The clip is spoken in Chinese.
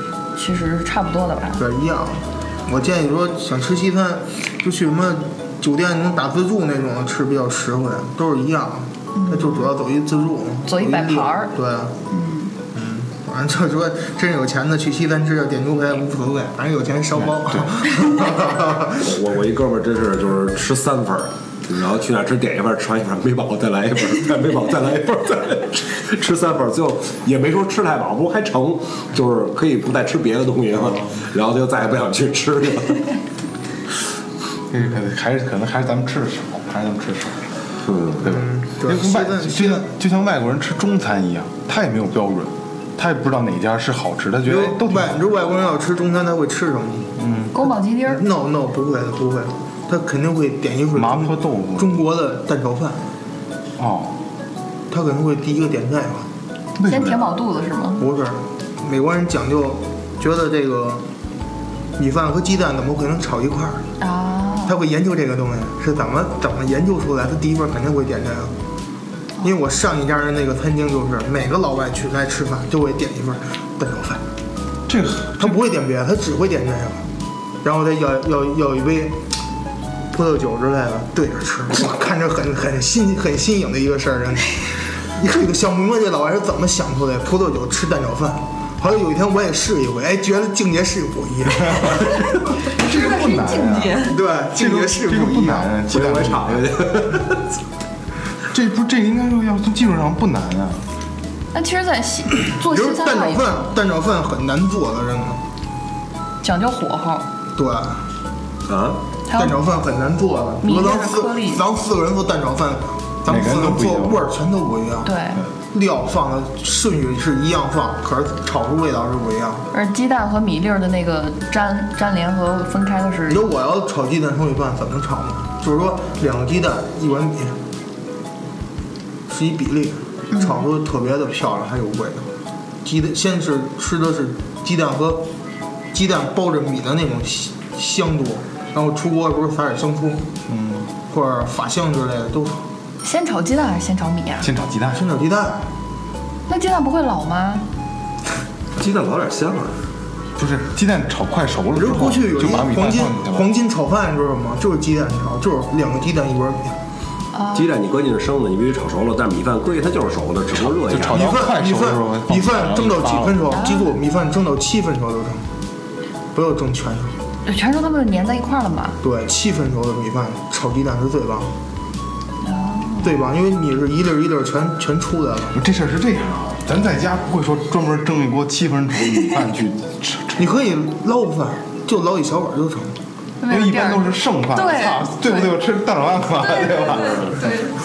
其实是差不多的吧？对，一样。我建议说，想吃西餐，就去什么酒店能打自助那种吃比较实惠，都是一样。那就主要走一自助，嗯走一摆盘儿对，嗯嗯，反正就是说，真有钱的去西餐吃要点牛排无所谓，反正有钱烧包。我我一哥们儿真是就是吃三份儿，然后去那儿只点一份儿，吃完一份儿没饱再来一份儿，再没饱再来一份儿，再来一份儿吃 三份儿，最后也没说吃太饱，不过还成，就是可以不再吃别的东西了，然后就再也不想去吃去了。 这个可能还是可能还是咱们吃的少，还是咱们吃的少，嗯，对吧？对啊因为外现在就像就像外国人吃中餐一样，他也没有标准，他也不知道哪家是好吃，他觉 如得哎果都挺好外如果外国人要吃中餐，他会吃什么宫保鸡丁儿， ？No No，不会的，不会的，他肯定会点一份麻婆豆腐中国的蛋炒饭，哦，他可能会第一个点这个。为什先么呀？填饱肚子是吗？不是，美国人讲究，觉得这个米饭和鸡蛋怎么可能炒一块儿？啊，他会研究这个东西是怎么怎么研究出来。他第一份肯定会点这个，因为我上一家的那个餐厅就是每个老外去来吃饭就会点一份蛋炒饭，这个他不会点别的，他只会点这个，然后再要要要一杯。葡萄酒之类的对着吃，哇，看着很很新很新颖的一个事儿，真的。一看就想不明白这老外是怎么想出来的葡萄酒吃蛋炒饭。好像有一天我也试一回，哎，觉得境界是不一样。吃的是一境界。对， 这境个界是啊这个不一样。难，啊鸡回蛋头我不啊也难炒下去。这不这个应该说要从技术上不难啊。那其实，在西做比如西餐蛋料炒理饭，蛋炒饭很难做的，真的。讲究火候，对，啊，还蛋炒有饭很难做的。米比如咱粒儿的四颗粒，咱四个人做蛋炒饭，咱们每个四人都个人不一做样味儿全都不一样。对，，料放的顺序是一样放，可是炒出味道是不一样的。而鸡蛋和米粒儿的那个粘粘连和分开的是你说我要炒鸡蛋炒米饭怎么炒呢？就是说两个鸡蛋一碗米，是一比例，炒出特别的漂亮，还有味道。鸡蛋先是吃的是鸡蛋和鸡蛋包着米的那种香香度，然后出锅不是撒点香葱，嗯，或者法香之类的都先炒鸡蛋还是先炒米啊？先炒鸡蛋，先炒鸡蛋，那鸡蛋不会老吗？鸡蛋老点香啊，就是鸡蛋炒快熟了你之知道后，过去有一就个把米饭黄放金进去了。黄金炒饭，你知道吗？就是鸡蛋炒，就是两个鸡蛋一碗米。鸡蛋你关键是生的，你必须炒熟了，但是米饭估计它就是熟的，只不过热一就下炒。米快饭米熟的时候饭米饭蒸到几分熟？记住，米饭蒸到七分熟就成，不要蒸全熟。全熟它不是粘在一块儿了吗？对，七分熟的米饭炒鸡蛋是最棒的，最棒，因为你是一粒儿一粒儿全全出来了。这事儿是这样啊，咱在家不会说专门蒸一锅七分熟米饭去吃，你可以捞饭，就捞一小碗就成。因为一般都是剩饭，对操，对不对？我吃蛋炒饭嘛，对吧？